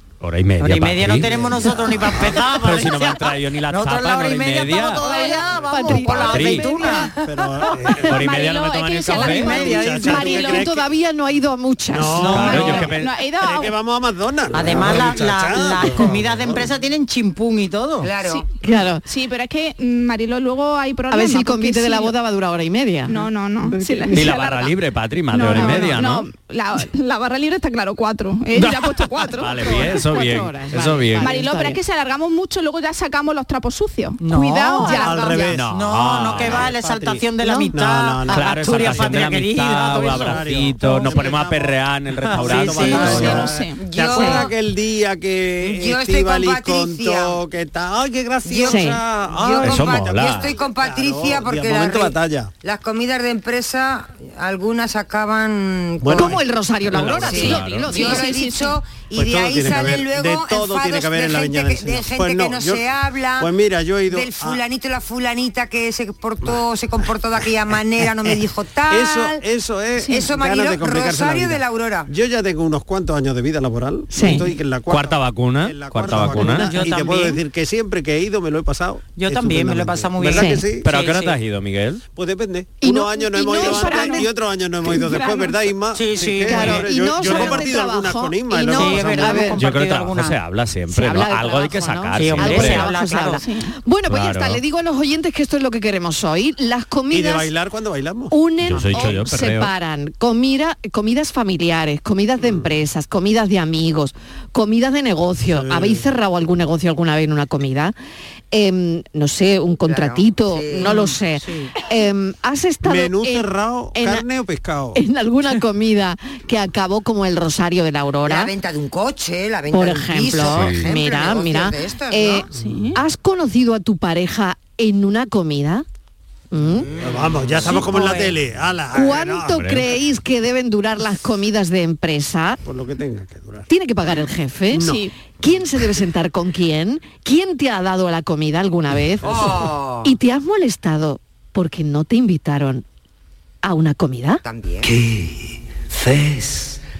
Hora y media. Hora y media no Patri. tenemos nosotros ni para empezar. Pero si no me han traído ni la Nosotros la tapa, hora hora y media estamos todavía, vamos, por la Patri. aceituna. Hora y media no ¿eh? me Mariló, toman el es que yo sé café. la verdad. Mariló todavía no ha ido a muchas. No, Claro, yo es que no, pe- no ha ido Pero es que vamos a McDonald's. Además, la- la- muchacha. las comidas de empresa tienen chimpún y todo. Sí, claro. Sí, pero es que, mm, Marilo, luego hay A problemas. ver si el porque convite de si la lo- boda va a durar hora y media. No, no, no. Si la- Ni si la la barra libre, Patri, más de hora y media, ¿no? La, la barra libre está claro, cuatro. Eh, ya ha puesto cuatro. Vale, bien, eso Cuatro bien. horas, Eso vale. bien. Mariló, pero es que si alargamos mucho, luego ya sacamos los trapos sucios. Cuidado, ya. al revés. No, No, Ah, no, que va la exaltación de la amistad. No, no, no. Claro, Asturias, exaltación de la patria querida. amistad, todo un eso. abracito, nos ponemos a perrear en el restaurante. sí, todo, sí, ¿no? no sé. ¿Te acuerdas aquel día que Yo estoy con Estíbaliz Patricia. contó que está, ay, qué Yo, graciosa. yo Ay, con Pat- yo estoy con Patricia Ah, Claro, porque día, las, momento re- batalla. las comidas de empresa algunas acaban Bueno, con- Como el Rosario la Aurora, Sí, dilo, dilo, yo dilo, lo he sí, sí, dicho sí. y Pues de todo ahí tiene que salen haber, luego de todo tiene enfados que haber de en la gente Viña del que- de Señor. gente Pues que no, no yo- se habla pues mira, yo he ido del a- fulanito y la fulanita que se portó se comportó de aquella manera no me dijo tal Eso, Eh, eso es Sí. eso ganas Mariló, de complicarse la Rosario vida. de la Aurora Yo ya tengo unos cuantos años de vida laboral. Sí. Estoy en la Cuarta cuarta, vacuna. Cuarta vacuna. y te puedo decir que siempre que he ido me lo he pasado. Yo también me lo he pasado muy bien. ¿Verdad que sí? ¿Pero a qué hora te has ido, Miguel? Pues depende. Unos años no hemos ido antes y otros años no hemos ido después, ¿verdad, Isma? Sí, sí. que, Claro, hombre, y yo, no yo he solo de compartido algunas trabajo, con Isma. y ¿no? no- Sí, es Pasamos verdad, muy bien. hemos Yo creo compartido que trabajo alguna. se habla siempre, Se ¿no? habla de Algo hay que trabajo, ¿no? sacar. Sí, hombre, siempre. se habla, se habla. Sí. Bueno, pues ya está, Claro. le digo a los oyentes que esto es lo que queremos hoy. Las comidas Y de bailar cuando bailamos. unen Yo soy o chollo, perreo. separan. Comida, comidas familiares, comidas de Mm. empresas, comidas de amigos, comidas de negocio. ¿Habéis cerrado algún negocio alguna vez en una comida? Em, no sé, un contratito, no lo sé. Em, ¿Has estado Menú en- cerrado, en- carne o pescado. en alguna comida que acabó como el Rosario de la Aurora. La venta de un un coche, la venta Por de un piso, ejemplo, por ejemplo, mira, negocios mira. de estos, eh, ¿no? ¿Has conocido a tu pareja en una comida? ¿Mm? Vamos, ya estamos como en la Pues, tele. ala, no, ¿Cuánto hombre. creéis que deben durar las comidas de empresa? Por lo que tenga que ¿Tiene que pagar el jefe? No. Sí. ¿Quién se debe sentar con quién? ¿Quién te ha dado la comida alguna vez? Oh. ¿Y te has molestado porque no te invitaron a una comida? También. ¡Qué festín!